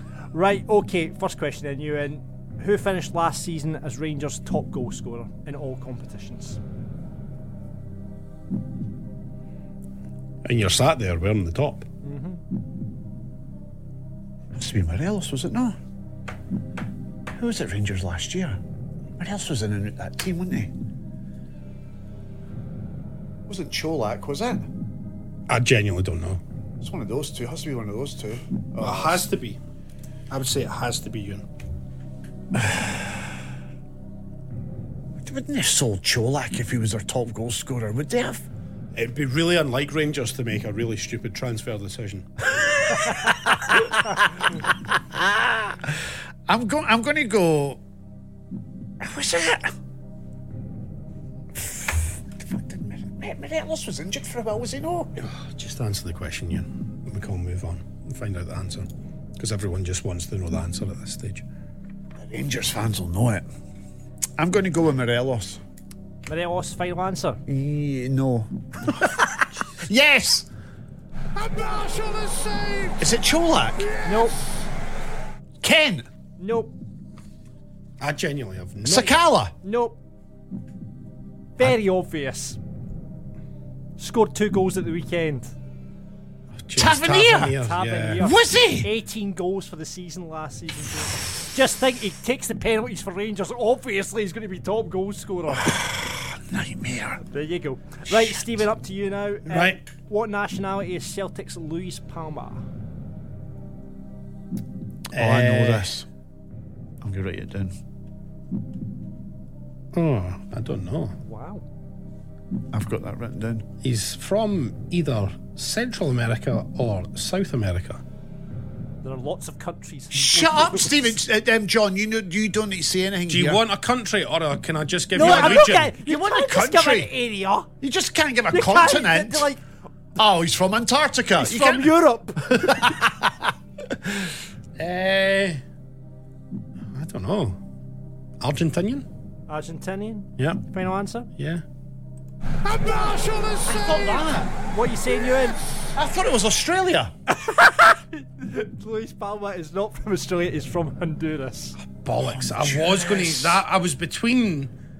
Right, okay, first question then, Ewan. Who finished last season as Rangers' top goal scorer in all competitions? And you're sat there wearing the top. must have been Morelos, was it not? Who was at Rangers last year? Morelos was in and out that team, wasn't he? Wasn't Cholak, was it? I genuinely don't know. It's one of those two. Has to be one of those two. Oh, It has to be. I would say it has to be Ewan. They wouldn't have sold Cholak if he was their top goal scorer, would they have? It'd be really unlike Rangers to make a really stupid transfer decision. I'm going. I'm going to go. Was it? The fuck did Mar- Mar- Morelos was injured for a while, was he not? Just answer the question, Ewan. We can all move on and find out the answer. Because everyone just wants to know the answer at this stage. Rangers fans will know it. I'm going to go with Morelos. Morelos, final answer. Eh, no. yes. Is it Cholak? Nope, Ken? nope, I genuinely have no. Sakala? nope. Very obvious. Scored two goals at the weekend. James Tavernier! yeah. Tavernier. Was he? 18 goals for the season last season. Just think he takes the penalties for Rangers. Obviously, he's going to be top goal scorer. Nightmare. there you go. Right, Stephen, up to you now. Um, Right. What nationality is Celtic's Luis Palma? Oh, I know this. I'm going to write it down. Oh, I don't know. Wow. I've got that written down. He's from either Central America or South America. There are lots of countries. Shut up, Stephen. Uh, um, John, you know, you don't need to say anything. Do you here. want a country or a, can I just give No, you a I'm not region? getting. You, want to can't discover an country. area? You just can't give a You can't- continent. they're like, oh, he's from Antarctica. it's You from can't- Europe. Eh, I don't know. Argentinian? Argentinian. Yeah, Final answer. yeah. I thought that. What are you saying, Ewan? I thought it was Australia. Luis Palma is not from Australia. He's from Honduras. Bollocks! I was going to that. I was between